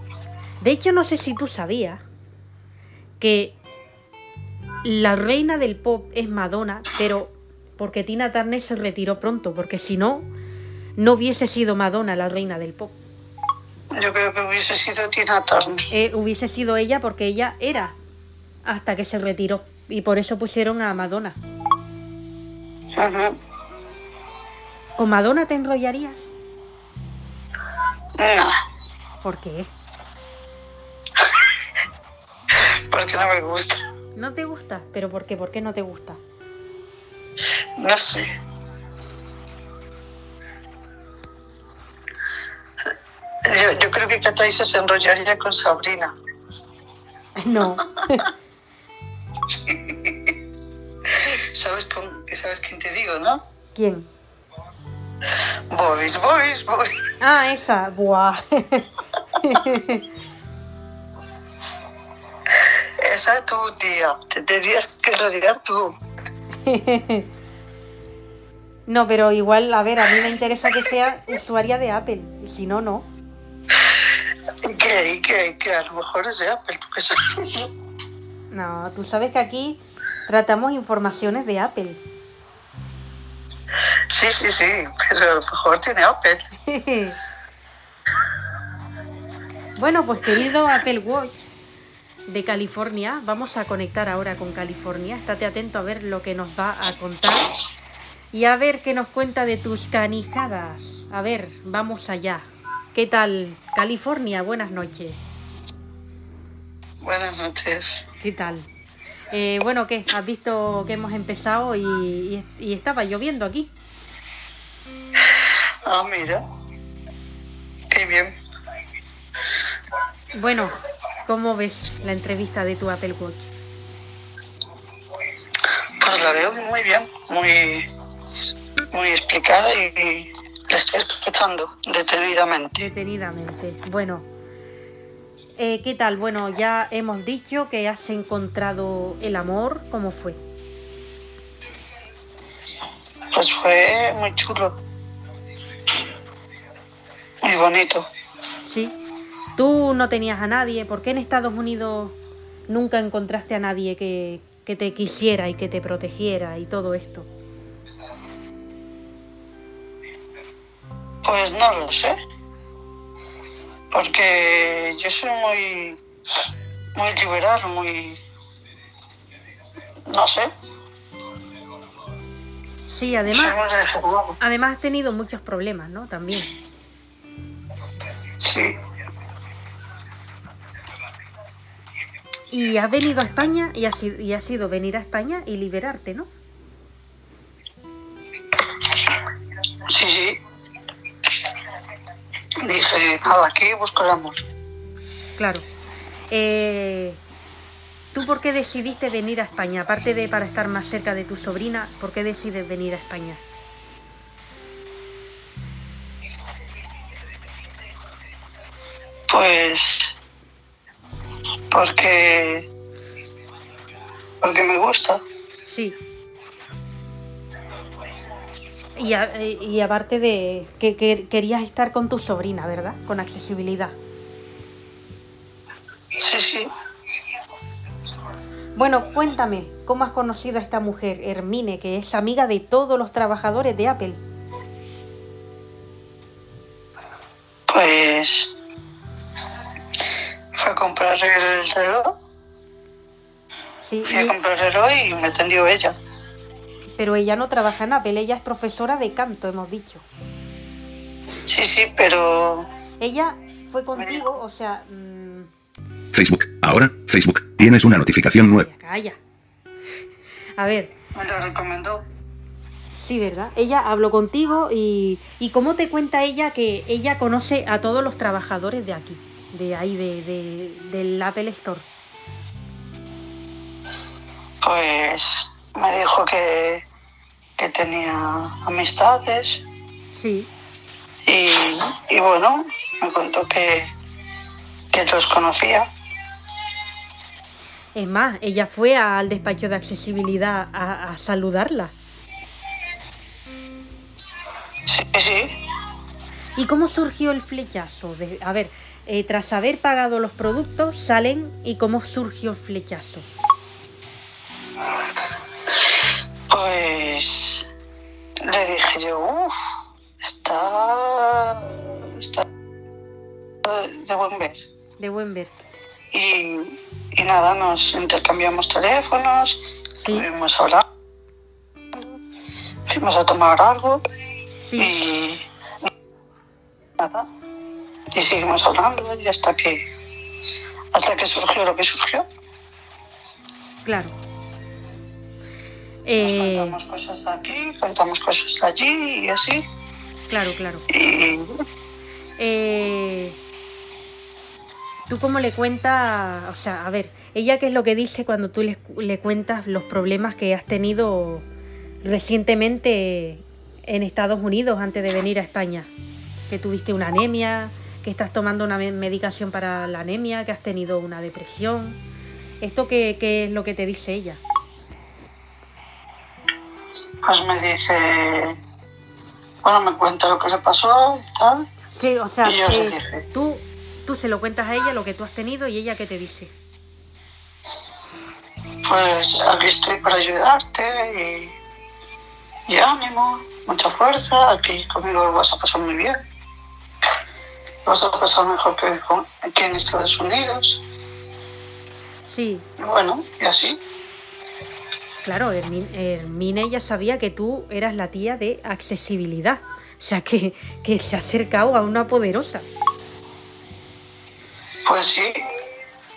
De hecho, no sé si tú sabías que la reina del pop es Madonna, pero porque Tina Turner se retiró pronto, porque si no, no hubiese sido Madonna la reina del pop. Yo creo que hubiese sido Tina Turner. Eh, hubiese sido ella porque ella era hasta que se retiró y por eso pusieron a Madonna. Ujú. ¿Con Madonna te enrollarías? No, ¿Por qué? porque no me gusta. ¿No te gusta? ¿Pero por qué? ¿Por qué no te gusta? No sé. Yo, yo creo que Cataisa se enrollaría con Sabrina. No. ¿Sabes, con, ¿Sabes quién te digo, no? ¿Quién? Boys, boys, boys. Ah, esa. Buah. Esa es tu tía. Te tendrías que enrollar tú. No, pero igual, a ver, a mí me interesa que sea usuaria de Apple. Y si no, no. ¿Y qué? ¿Y qué? ¿Y qué? A lo mejor es de Apple, porque. No, tú sabes que aquí tratamos informaciones de Apple. Sí, sí, sí, pero a lo mejor tiene Apple. bueno, pues querido Apple Watch de California, vamos a conectar ahora con California. Estate atento a ver lo que nos va a contar y a ver qué nos cuenta de tus canijadas. A ver, vamos allá. ¿Qué tal California? Buenas noches. Buenas noches. ¿Qué tal? Eh, bueno, ¿qué? ¿Has visto que hemos empezado y, y- y estaba lloviendo aquí? Ah, mira. Qué bien. Bueno, ¿cómo ves la entrevista de tu Apple Watch? Pues la veo muy bien, muy, muy explicada y la estoy escuchando detenidamente. Detenidamente. Bueno, eh, ¿qué tal? Bueno, ya hemos dicho que has encontrado el amor. ¿Cómo fue? Pues fue muy chulo. Muy bonito. ¿Sí? Tú no tenías a nadie. ¿Por qué en Estados Unidos nunca encontraste a nadie que, que te quisiera y que te protegiera y todo esto? Pues no lo sé. Porque yo soy muy, muy liberal, muy... No sé. Sí, además, además has tenido muchos problemas, ¿no? También. Sí. Y has venido a España y has, sido- y has sido venir a España y liberarte, ¿no? Sí, sí. Dije, nada, aquí busco el amor. Claro. Eh, ¿Tú por qué decidiste venir a España? Aparte de para estar más cerca de tu sobrina, ¿por qué decides venir a España? Pues porque porque me gusta. Sí. Y, a- eh, y aparte de que, que querías estar con tu sobrina, ¿verdad? Con accesibilidad. Sí, sí. Bueno, cuéntame, ¿cómo has conocido a esta mujer, Hermine, que es amiga de todos los trabajadores de Apple? Pues fue a comprar el reloj, Sí, fui a comprar el reloj y me atendió ella. Pero ella no trabaja en Apple, ella es profesora de canto, hemos dicho. Sí, sí, pero Ella fue contigo, o sea... mm, Facebook. Ahora, Facebook. Tienes una notificación nueva. calla, calla. A ver, me lo recomendó. sí, ¿verdad? Ella habló contigo y, y ¿cómo te cuenta ella que ella conoce a todos los trabajadores de aquí? De ahí, de, de- del Apple Store. Pues me dijo que, que tenía amistades Sí. y, y bueno, me contó que, que los conocía. Es más, ella fue al despacho de accesibilidad a, a saludarla. Sí, sí. ¿Y cómo surgió el flechazo? De- a ver, eh, tras haber pagado los productos, salen y cómo surgió el flechazo. Pues le dije yo, uff, está, está de buen ver. De buen ver. Y, y nada, nos intercambiamos teléfonos, Sí, estuvimos hablando, fuimos a tomar algo sí. y nada. Y seguimos hablando y hasta que hasta que surgió lo que surgió. Claro. Nos Eh, contamos cosas aquí, contamos cosas allí y así. claro, claro. Y Eh, ¿Tú cómo le cuentas? O sea, a ver, ella qué es lo que dice cuando tú le, le cuentas los problemas que has tenido recientemente en Estados Unidos antes de venir a España? Que tuviste una anemia, que estás tomando una me- medicación para la anemia, que has tenido una depresión. ¿Esto qué, qué es lo que te dice ella? Pues me dice, bueno, me cuenta lo que le pasó y tal. Sí, o sea, eh, dije. tú, tú se lo cuentas a ella lo que tú has tenido y ella qué te dice. Pues aquí estoy para ayudarte y, y ánimo, mucha fuerza. Aquí conmigo lo vas a pasar muy bien. Lo vas a pasar mejor que con- en Estados Unidos. Sí, Y bueno, y así. Claro, Hermine, ya sabía que tú eras la tía de accesibilidad. O sea, que, que se ha acercado a una poderosa. Pues sí,